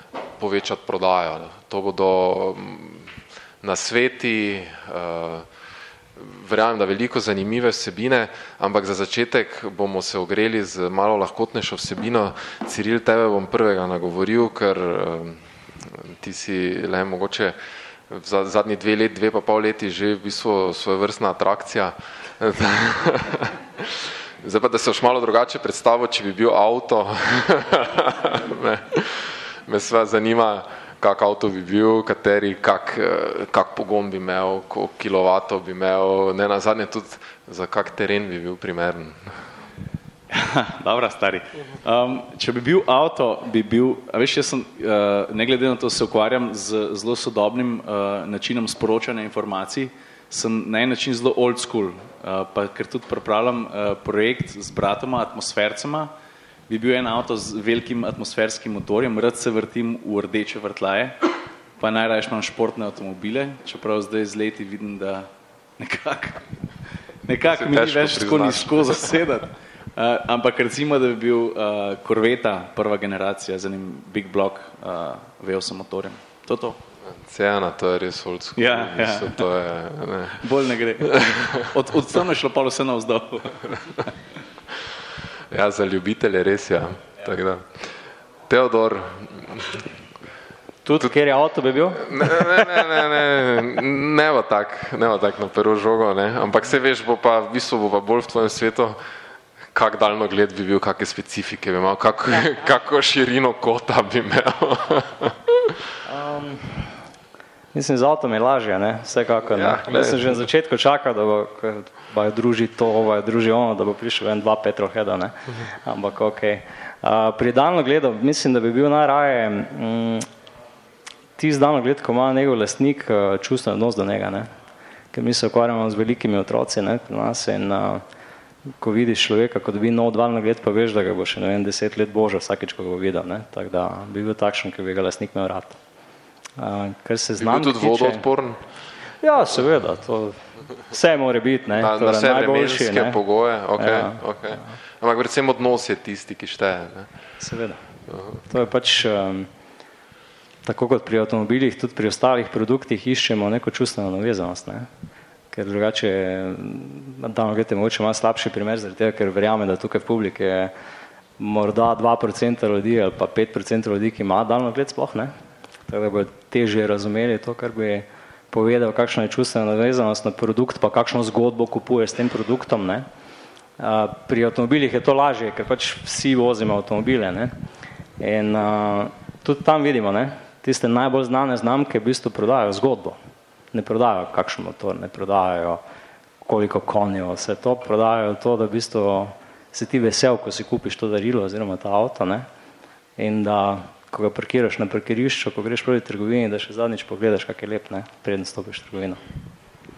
povečati prodajo. To bodo mm, na sveti, uh, verjamem, da veliko zanimive vsebine, ampak za začetek bomo se ogreli z malo lahkotnejšo vsebino. Ciril, tebe bom prvega nagovoril, ker ti si le mogoče v zadnji dve let, dve pa pol leti že v bistvu svoje vrstna atrakcija. Zdaj pa, da se boš malo drugače predstavil, če bi bil avto, me, me sva zanima, kak avto bi bil, kateri, kak, eh, kak pogon bi imel, koliko kilovatov bi imel, ne na zadnje tudi za kak teren bi bil primeren. Dobra, stari. Um, če bi bil avto, bi bil, veš, jaz sem, uh, ne glede na to, se ukvarjam z zelo sodobnim uh, načinom sporočanja informacij, sem na en način zelo old school, uh, pa ker tudi pripravljam uh, projekt z bratoma, atmosfercema, uh, bi bil en avto z velikim atmosferskim motorjem, rad se vrtim v rdeče vrtlaje, pa najraje imam športne avtomobile, čeprav zdaj z leti vidim, da nekako nekak mi ni več tako nizko zasedati. Uh, ampak recimo, da bi bil uh, Corveta prva generacija z enim big block uh, V8 motorjem. To to. Cena, to je res old school. Ja, ja. Mislim, to je, ne. Bolj ne gre. Od, od tam je šlo pa vse na vzdolj. Ja, za ljubitelje res je. Ja. Teodor. Tudi, kjer je avto bi bil? Ne, ne, ne, ne, ne, ne bo tak, ne tak na prvo žogo, ne. ampak se veš, bo pa v bistvu bo pa bolj v tvojem svetu, kak daljno gled bi bil, kakšne specifike bi imel, kak, ja. kako širino kota bi imel. um, mislim, z avtom je lažje, ne, vsekako. Ja, Jaz sem že na začetku čakal, da bo pa je druži to, pa je druži ono, da bo prišel en dva petroheda, ne. Ampak ok. Uh, pri daljno gledu mislim, da bi bil najraje mm, tisti daljno gled, ko ima njegov lastnik uh, čustven odnos do njega, ne. Ker mi se ukvarjamo z velikimi otroci, ne, pri nas in uh, ko vidiš človeka, ko dobi nov daljno gled, pa veš, da ga bo še ne vem deset let božal vsakeč, ko ga bo videl, ne. Tako da bi bil takšen, ki bi ga lastnik imel rad. Uh, ker se znam tudi vodoodporen? Ja, seveda, to Vse mora biti, ne, na, torej, na vse najboljši ne. pogoje. Okay, ja. okay. Ampak predvsem odnos je tisti, ki šteje. Ne? Seveda. To je pač um, tako kot pri avtomobilih, tudi pri ostalih produktih iščemo neko čustveno navezanost. Ne? Ker drugače, da gledate, mogoče ima slabši primer, zaradi tega, ker verjame, da tukaj v publiki je morda 2% ljudi ali pa 5% ljudi, ki ima daljno gled sploh, ne? Tako da bo težje razumeli to, kar bi povedal, kakšna je čustvena navezanost na produkt, pa kakšno zgodbo kupuje s tem produktom, ne? Pri avtomobilih je to lažje, ker pač vsi vozimo avtomobile, ne? In uh, tudi tam vidimo, ne? Tiste najbolj znane znamke v bistvu prodajajo zgodbo. Ne prodajajo kakšen motor, ne prodajajo koliko konjev, vse to prodajajo to, da v bistvu si ti vesel, ko si kupiš to darilo oziroma ta avto, ne? In da, ko ga parkiraš na parkirišču, ko greš proti trgovini, da še zadnjič pogledaš, kak je lep, ne? Preden stopiš v trgovino.